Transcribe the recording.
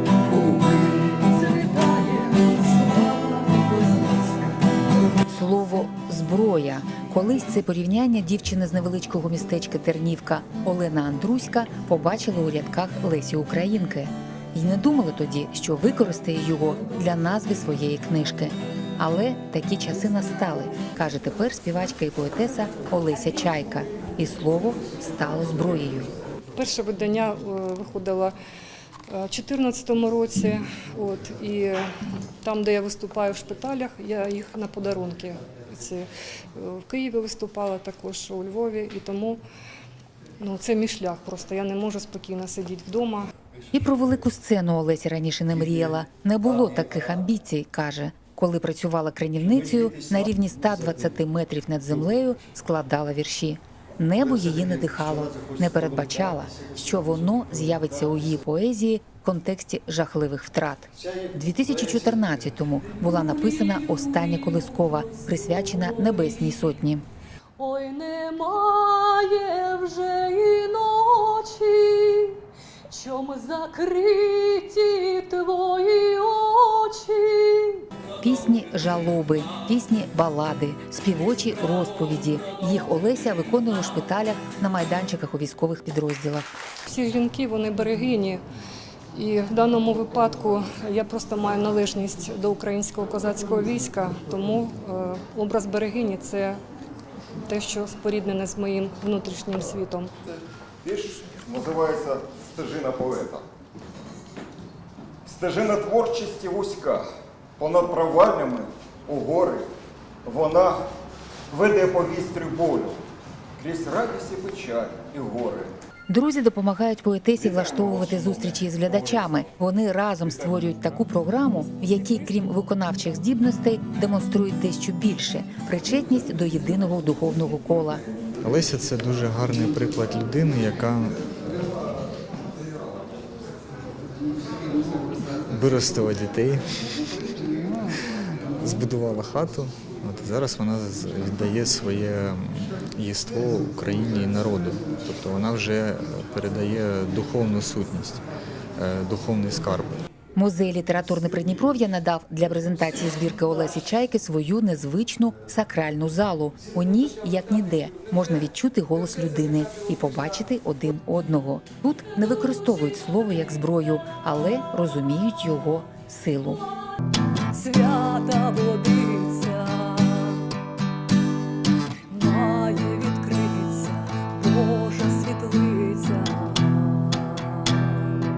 Зброя. Колись це порівняння дівчини з невеличкого містечка Тернівка Олена Андруська побачила у рядках Лесі Українки. І не думала тоді, що використає його для назви своєї книжки. Але такі часи настали, каже тепер співачка і поетеса Олеся Чайка. І слово стало зброєю. Перше видання е, виходило е, 2014 році. От, і там, де я виступаю в шпиталях, я їх на подарунки. Це е, в Києві виступала також у Львові, і тому ну, це мій шлях. Просто я не можу спокійно сидіти вдома. І про велику сцену Олеся раніше не мріяла. Не було таких амбіцій, каже. Коли працювала кранівницею, на рівні 120 метрів над землею складала вірші. Небо її не дихало, не передбачала, що воно з'явиться у її поезії в контексті жахливих втрат. 2014-му була написана остання колискова, присвячена Небесній сотні. Ой, немає вже і ночі, чом закриті твої. Пісні жалоби, пісні балади, співочі розповіді. Їх Олеся виконує у шпиталях на майданчиках у військових підрозділах. Всі жінки вони берегині. І в даному випадку я просто маю належність до українського козацького війська, тому е, образ берегині це те, що споріднене з моїм внутрішнім світом. Вірш називається Стежина поета. Стежина творчості вузька, понад провальнями у гори. Вона веде по вістрю болю крізь радість і печаль і гори. Друзі допомагають поетесі влаштовувати зустрічі з глядачами. Вони разом створюють таку програму, в якій, крім виконавчих здібностей, демонструють дещо більше причетність до єдиного духовного кола. Олеся це дуже гарний приклад людини, яка виростила дітей, збудувала хату. От зараз вона віддає своє єство Україні і народу. Тобто вона вже передає духовну сутність, е, духовний скарб. Музей літературне Придніпров'я надав для презентації збірки Олесі Чайки свою незвичну сакральну залу. У ній, як ніде, можна відчути голос людини і побачити один одного. Тут не використовують слово як зброю, але розуміють його силу. Свята водиця має відкритися Божа світлиця.